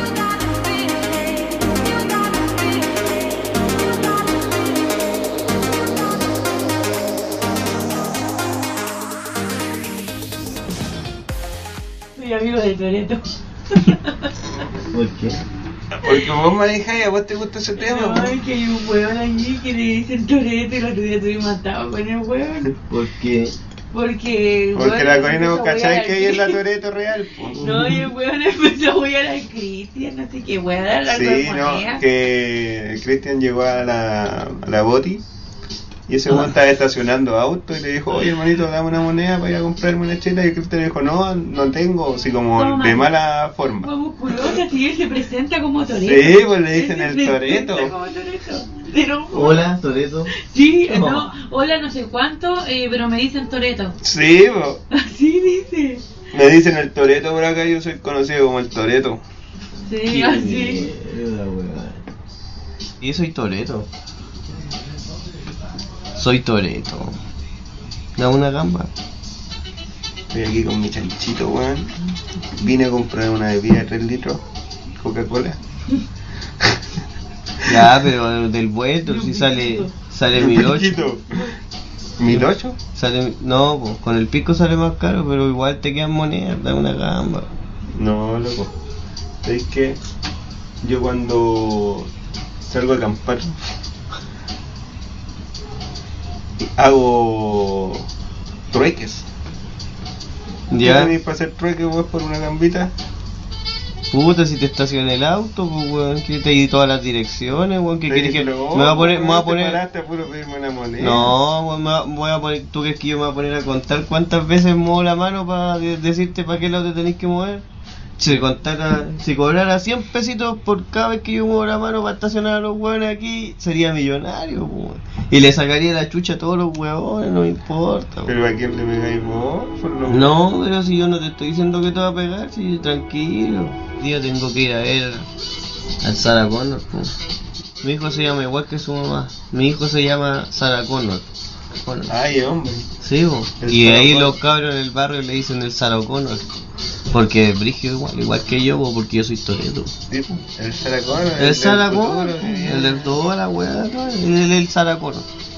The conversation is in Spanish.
soy amigo de Toreto. ¿Por qué? Porque vos manejáis, a vos te gusta ese tema. No, po. es que hay un hueón allí que le dicen Toreto y la otro día tuvimos matado con el hueón. Porque Porque. Porque weón, empezó la a Corina, huear ¿cachai al que ahí es la Cristian. Toreto real? po? No, y el hueón empezó a huear al Cristian, no sé qué hueón, a la Sí, no, hormonea. que Cristian llegó a la, a la Boti y ese Ah. weón estaba estacionando auto y le dijo, oye hermanito, dame una moneda para ir a comprarme una chela. Y Cristian le dijo, no, no tengo, así como Toma. de mala forma. Fue musculosa, si él se presenta como Toreto. Sí, pues le dicen Él el se presenta Toretto. como Toretto. Te lo juro. Hola, Toreto. Sí, No. no, hola no sé cuánto, eh, pero me dicen Toreto. Sí, po. Así dice. me dicen el Toreto por acá, yo soy conocido como el Toreto. Sí, así. Ah, Y soy Toreto. Soy Toreto. Da una gamba. Estoy aquí con mi chanchito, weón. Vine a comprar una bebida de 3 litros, Coca-Cola. Ya, pero del vuelto, Y un si sale, piquito. sale Un mi 8. poquito. ¿Mil ocho? Sale, no, po, con el pico sale más caro, pero igual te quedan monedas, da una gamba. No, loco. Es que yo cuando salgo a acampar hago trueques. Ya, tenéis para hacer trueques vos por una gambita? puta, si te estaciona el auto, pues weón, que te di todas las direcciones, weón, que quieres que me va a poner, me va a Te poner. paraste a puro pedirme una moneda. No, weón, me va- voy a poner, tú crees que yo me voy a poner a contar cuántas veces muevo la mano para decirte para qué lado te tenés que mover. Si contara, si cobrara 100 pesitos por cada vez que yo muevo la mano para estacionar a los hueones aquí, sería millonario, pues, weón. Y le sacaría la chucha a todos los hueones, no me importa, weón. Pero a quién le pegáis vos, por lo No, pero si yo no te estoy diciendo que te va a pegar, si tranquilo. Yo tengo que ir a ver al Sarah Connor. pues. Mi hijo se llama igual que su mamá. Mi hijo se llama Sarah Connor. Connor. Ay, hombre. Sí, po. El y Sarah ahí Connor. los cabros en el barrio le dicen el Sarah Connor. Porque es brígido igual, igual que yo, po, porque yo soy Toreto. El eh. Saracón. El Sarah Connor, futuro, que el del viene. todo, la weá, todo, el, el Sarah Connor.